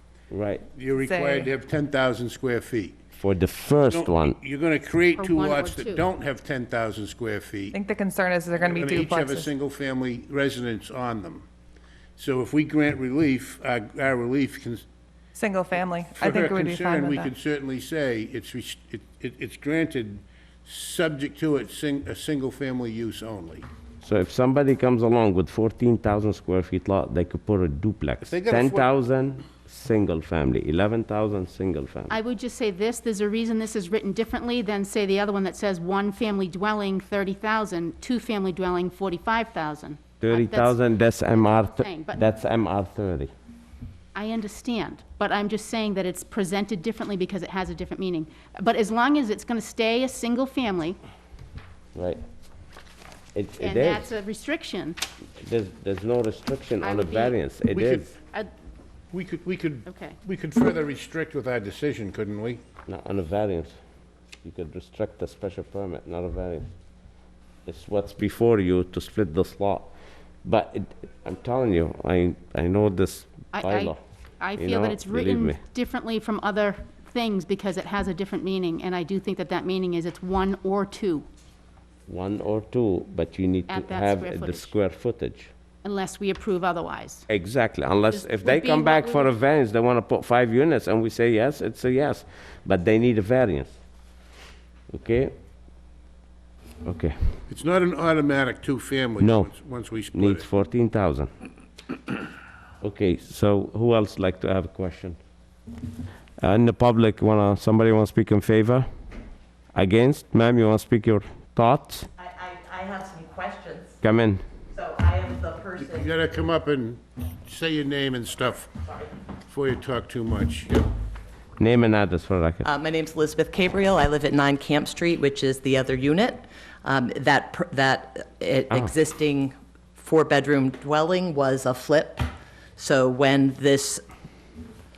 Right. You're required to have ten thousand square feet. For the first Don't- one, You're gonna create Or two one or lots two. that don't have ten thousand square I feet. think the concern is they're going to be They're gonna each have a duplexes. single-family residence on them. So if we grant relief, our, our relief can, Single family. I for think her it would be fine concern, with we that. could certainly say it's, res- it, it- it's granted, subject to it, sing, a single-family use only. so if somebody comes along with fourteen thousand square feet lot, they could put a duplex. they got a Ten four- thousand, single family, eleven thousand, single family. I would just say this, there's a reason this is written differently than, say, the other one that says one family dwelling, 30,000, two family dwelling, 45,000. I- that's- Thirty thousand, that's MR, what I'm saying, th- but- that's MR thirty. I understand, but I'm just saying that it's presented differently because it has a different meaning. But as long as it's going to stay a single family, Right. It, it and is. that's a restriction, There's, there's no restriction I on a would be- variance. It We could- is, I'd- We could, we could, Okay. we could further restrict with our decision, couldn't we? not on a variance. You could restrict a special permit, not a variance. It's what's before you to split this lot. But it, I'm telling you, I, I know this I- I, bylaw. I you feel that know, it's believe written me. differently from other things because it has a different meaning, and I do think that that meaning is it's one or two, One or two, but you need to At that square have the footage. square footage. unless we approve otherwise. Exactly, unless, Just if would they be come what back we for would- a variance, they want to put five units, and we say yes, it's a yes, but they need a variance. Okay? Okay, It's not an automatic two-family. No. once- Once we split needs it. fourteen thousand. Okay, so who else like to have a question? Uh, In the public, wanna, somebody want to speak in favor? Against? Ma'am, you want to speak your thoughts? I, I, I have some questions. Come in. So I am the You person, gotta come up and say your name and stuff before you talk too much. Yeah. Name and address for record. uh, my name's Elizabeth Cabriel, I live at 9 Camp Street, which is the other unit. Um, that, per- that uh, existing four-bedroom dwelling was a flip. So when this